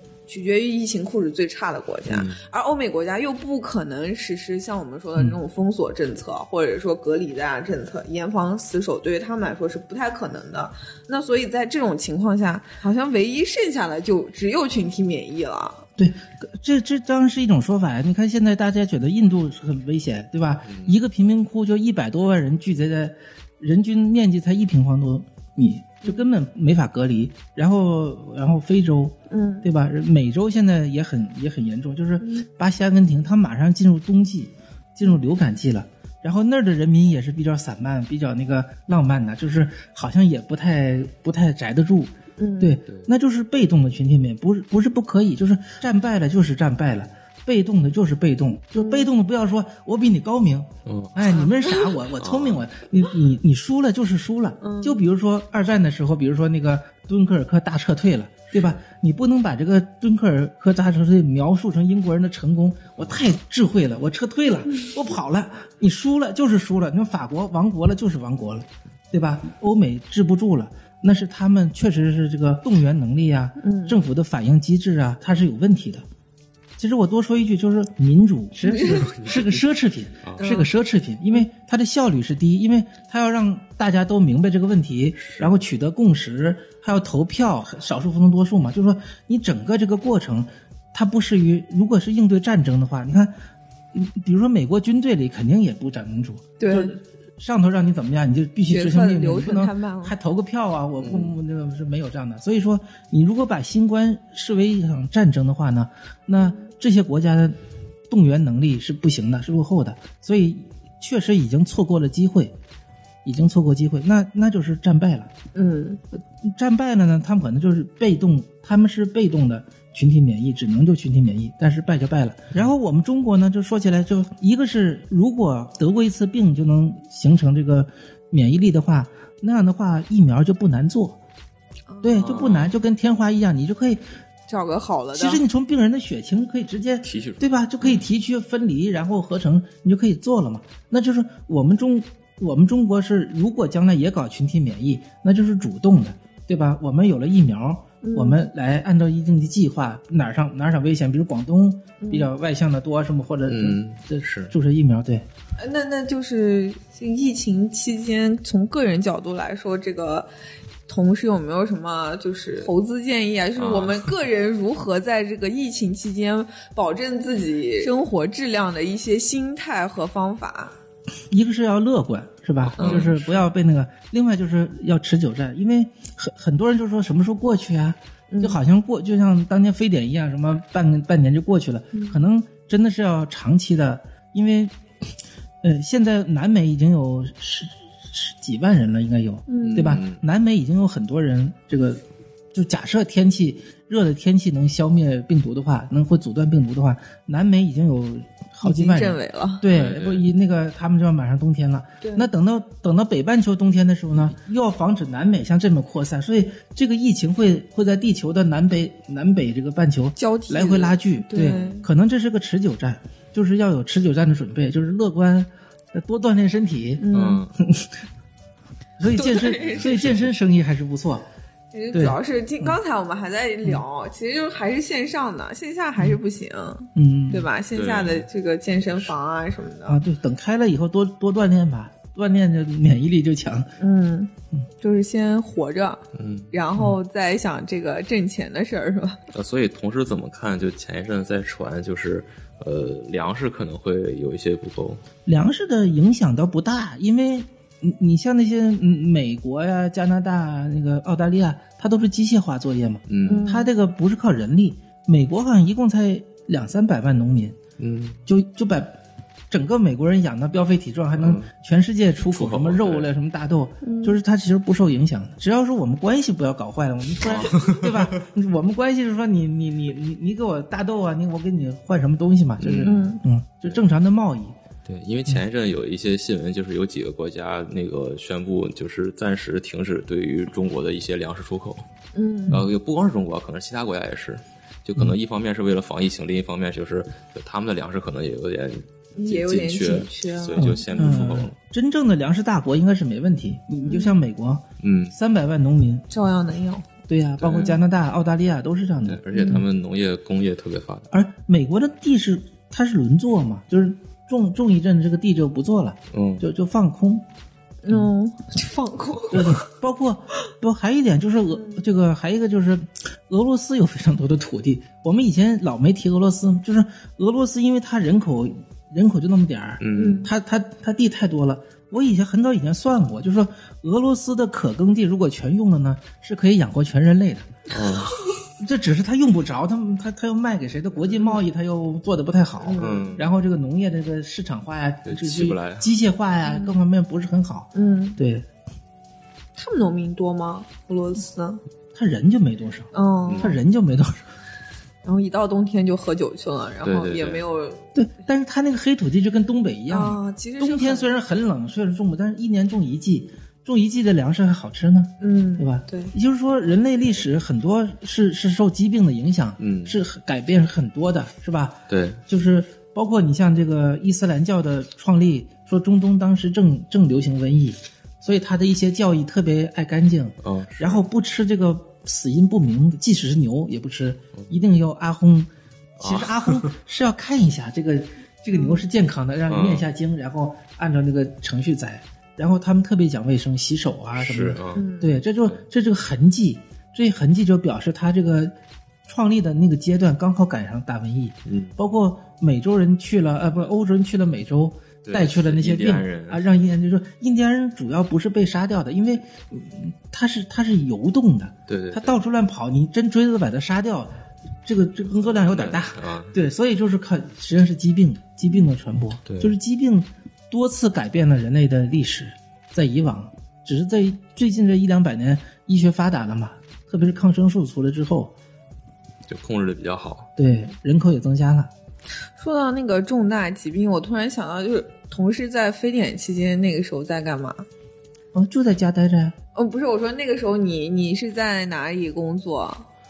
取决于疫情控制最差的国家，嗯而欧美国家又不可能实施像我们说的那种封锁政策，或者说隔离的啊政策，严防死守，对于他们来说是不太可能的。那所以在这种情况下，好像唯一剩下的就只有群体免疫了。对，这这当然是一种说法呀。你看现在大家觉得印度很危险，对吧？一个贫民窟就一百多万人聚集在，人均面积才一平方多米，就根本没法隔离。然后，然后非洲，嗯，对吧？美洲现在也很也很严重，就是巴西、阿根廷，他们马上进入冬季，进入流感季了。然后那儿的人民也是比较散漫、比较那个浪漫的，就是好像也不太不太宅得住。嗯对，那就是被动的群体免，不是不是不可以，就是战败了就是战败了，被动的就是被动，就被动的不要说我比你高明，嗯哎，你们傻，我我聪明，我你你你输了就是输了。就比如说二战的时候，比如说那个敦刻尔克大撤退了，对吧？你不能把这个敦刻尔克大撤退描述成英国人的成功，我太智慧了，我撤退了，我跑了，你输了就是输了，你说法国亡国了就是亡国了，对吧？欧美治不住了。那是他们确实是这个动员能力啊，政府的反应机制啊，它是有问题的。其实我多说一句，就是民主其实是是个奢侈品，是个奢侈品，因为它的效率是第一，因为它要让大家都明白这个问题，然后取得共识，还要投票，少数服从多数嘛。就是说，你整个这个过程，它不适于，如果是应对战争的话，你看，嗯比如说美国军队里肯定也不讲民主，对就是上头让你怎么样，你就必须执行命令，决策流你程不太慢了嗯能还投个票啊！我不那个是没有这样的。所以说，你如果把新冠视为一场战争的话呢，那这些国家的动员能力是不行的，是落后的，所以确实已经错过了机会，已经错过机会，那那就是战败了。嗯战败了呢，他们可能就是被动，他们是被动的群体免疫，只能就群体免疫，但是败就败了。然后我们中国呢，就说起来就一个是，如果得过一次病就能形成这个免疫力的话，那样的话疫苗就不难做，对，就不难，就跟天花一样，你就可以。找个好了的。其实你从病人的血清可以直接提取出来对吧？就可以提取、分离，然后合成，你就可以做了嘛。那就是我们中我们中国是，如果将来也搞群体免疫，那就是主动的，对吧？我们有了疫苗，我们来按照一定的计划，哪儿上哪儿上危险，比如广东比较外向的多，什么或者嗯这是注射疫苗，对，呃那那就是疫情期间，从个人角度来说，这个同事有没有什么就是投资建议啊？就是我们个人如何在这个疫情期间保证自己生活质量的一些心态和方法？一个是要乐观，是吧？嗯就是不要被那个，另外就是要持久战，因为很很多人就说什么时候过去啊，嗯就好像过就像当年非典一样，什么半半年就过去了，嗯可能真的是要长期的，因为呃，现在南美已经有十十几万人了，应该有，嗯对吧？南美已经有很多人，这个就假设天气热的天气能消灭病毒的话，能会阻断病毒的话，南美已经有好已几经万人证。伪了，对，不一那个他们就要马上冬天了。那等到等到北半球冬天的时候呢，又要防止南美向这边扩散，所以这个疫情会会在地球的南北南北这个半球交替来回拉锯。对可能这是个持久战，就是要有持久战的准备，就是乐观，呃多锻炼身体。嗯，所以健多锻炼身，所以健身生意还是不错。其实主对嗯要是今刚才我们还在聊，其实就还是线上的，线下还是不行，嗯，对吧？线下的这个健身房啊什么的，啊，对，等开了以后多多锻炼吧。锻炼就免疫力就强。嗯，就是先活着，嗯，然后再想这个挣钱的事儿，是吧？呃，所以同时怎么看？就前一阵在传，就是呃，粮食可能会有一些不够。粮食的影响倒不大，因为你你像那些嗯美国呀、加拿大、啊那个澳大利亚，它都是机械化作业嘛，嗯它这个不是靠人力。美国好像一共才两三百万农民，嗯，就就把整个美国人养的膘肥体壮，还能嗯全世界出出口口什么肉对嗯了、什么大豆，就是它其实不受影响的。只要是我们关系不要搞坏了，我们突然哦对吧？ 我们关系是说你你你你你给我大豆啊，你我给你换什么东西嘛，就是嗯嗯，就正常的贸易。对，因为前一阵有一些新闻，就是有几个国家那个宣布，就是暂时停止对于中国的一些粮食出口。嗯呃，也不光是中国，可能其他国家也是。就可能一方面是为了防疫情，另一方面就是就他们的粮食可能也有点嗯紧也有点缺紧，缺啊所以就先不出口了。真正的粮食大国应该是没问题。你你就像美国，嗯，三百万农民，照样能要。对呀、包括加拿大、澳大利亚都是这样嗯对的，。而且他们农业工业特别发达。而美国的地是它是轮作嘛，就是种种一阵，这个地就不做了，嗯，就就放空。嗯，放空。对，包括不还有一点就是俄这个还有一个就是俄罗斯有非常多的土地，我们以前老没提俄罗斯，就是俄罗斯因为它人口人口就那么点儿，嗯，它它它地太多了。我以前很早以前算过，就是说俄罗斯的可耕地如果全用了呢，是可以养活全人类的。嗯哦，这只是他用不着，他们他他又卖给谁的国际贸易，他又做的不太好。嗯然后这个农业这个市场化呀，对这起不来这机械化呀，各方面不是很好。嗯，对，他们农民多吗？俄罗斯？他人就没多少，嗯，他人就没多少。然后一到冬天就喝酒去了，然后对对对也没有对，但是他那个黑土地就跟东北一样嘛，啊。其实是冬天很虽然很冷，虽然种不，但是一年种一季，种一季的粮食还好吃呢。嗯，对吧？对，也就是说，人类历史很多是是受疾病的影响，嗯是改变很多的，是吧？对，就是包括你像这个伊斯兰教的创立，说中东当时正正流行瘟疫，所以他的一些教义特别爱干净，哦，然后不吃这个死因不明，即使是牛也不吃，一定要阿訇。啊其实阿訇是要看一下这个这个牛是健康的，让你念一下嗯经，然后按照那个程序宰。然后他们特别讲卫生，洗手啊什么是的。啊，嗯，对，这就这这个痕迹，这些痕迹就表示他这个创立的那个阶段刚好赶上大瘟疫，嗯，包括美洲人去了，呃，不，欧洲人去了美洲，对带去了那些印第病安人啊，让印第安人就说，印第安人主要不是被杀掉的，因为嗯他是他是游动的，对对，他对到处乱跑，你真追着把他杀掉，这个这工作量有点大，啊，对，所以就是看实际上是疾病，疾病的传播，对就是疾病多次改变了人类的历史，在以往，只是在最近这一两百年，医学发达了嘛，特别是抗生素出来之后，就控制的比较好。对人口也增加了，说到那个重大疾病，我突然想到，就是同事在非典期间那个时候在干嘛？哦，就在家待着呀、哦，不是，我说那个时候你你是在哪里工作